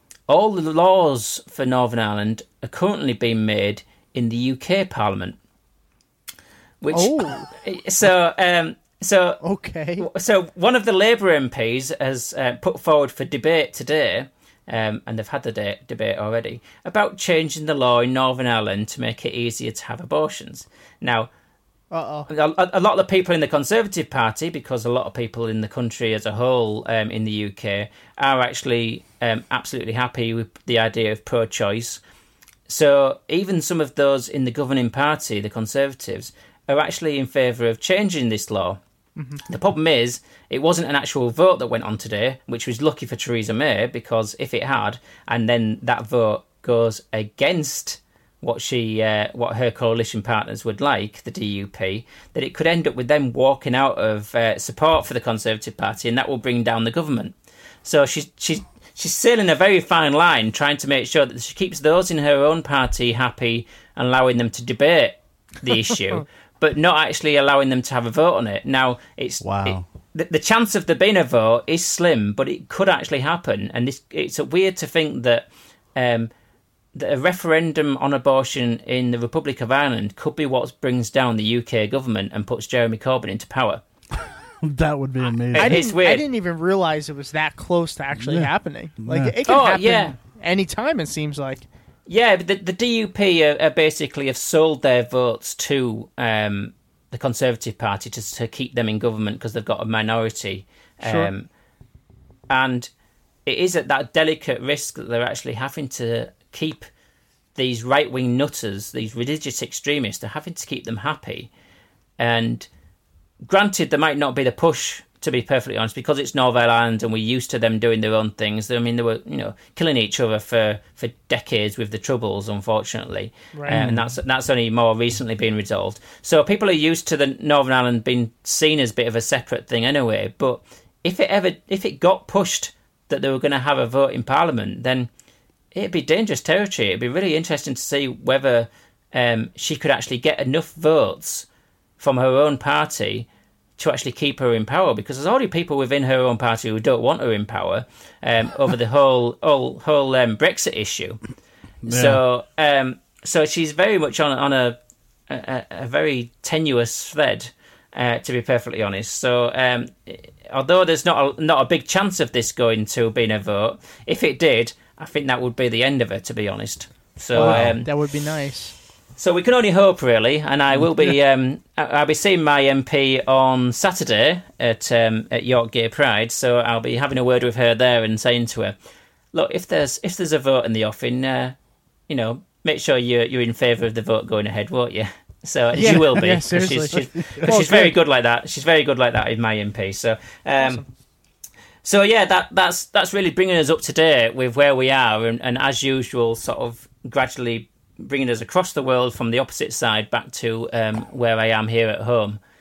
all the laws for Northern Ireland are currently being made in the UK Parliament. Which Oh. so um, so Okay. so one of the Labour MPs has uh, put forward for debate today, um, and they've had the de- debate already about changing the law in Northern Ireland to make it easier to have abortions. Now, Uh oh. a, a lot of the people in the Conservative Party, because a lot of people in the country as a whole um, in the UK are actually um, absolutely happy with the idea of pro choice. So even some of those in the governing party, the Conservatives, are actually in favour of changing this law. The problem is, it wasn't an actual vote that went on today, which was lucky for Theresa May because if it had, and then that vote goes against what she, uh, what her coalition partners would like, the DUP, that it could end up with them walking out of uh, support for the Conservative Party, and that will bring down the government. So she's she's she's sailing a very fine line, trying to make sure that she keeps those in her own party happy and allowing them to debate the issue, but not actually allowing them to have a vote on it. Now, it's Wow. it- the, the chance of there being a vote is slim, but it could actually happen, and this, it's weird to think that. Um, that a referendum on abortion in the Republic of Ireland could be what brings down the UK government and puts Jeremy Corbyn into power. that would be amazing. I It is didn't, weird. I didn't even realize it was that close to actually Yeah. happening. Like Yeah. it can Oh, happen yeah. anytime. It seems like Yeah, but the, the DUP are, are basically have sold their votes to um, the Conservative Party to, to keep them in government because they've got a minority. Sure. Um, and it is at that delicate risk that they're actually having to keep these right wing nutters, these religious extremists, they're having to keep them happy. And granted, there might not be the push, to be perfectly honest, because it's Northern Ireland and we're used to them doing their own things. I mean, they were, you know, killing each other for, for decades with the Troubles, unfortunately. Right. Um, and that's that's only more recently been resolved. So people are used to the Northern Ireland being seen as a bit of a separate thing anyway. But if it ever if it got pushed that they were going to have a vote in Parliament, then it'd be dangerous territory. It'd be really interesting to see whether um, she could actually get enough votes from her own party to actually keep her in power because there's already people within her own party who don't want her in power um, over the whole whole, whole um, Brexit issue. So um, so she's very much on on a a, a- a very tenuous thread. Uh, to be perfectly honest, so um, although there's not a, not a big chance of this going to being a vote, if it did, I think that would be the end of it. To be honest, so um, that would be nice. so we can only hope, really. And I will be. Um, I- I'll be seeing my MP on Saturday at um, at York Gay Pride. So I'll be having a word with her there and saying to her, "Look, if there's if there's a vote in the offing, uh, you know, make sure you're you're in favour of the vote going ahead, won't you?" So and Yeah, she will be. yeah, 'cause she's- seriously. she's, 'cause Oh, she's very good. good like that. She's very good like that in my MP. So. Um, so yeah, that that's that's really bringing us up to date with where we are, and, and as usual, sort of gradually bringing us across the world from the opposite side back to um, where I am here at home.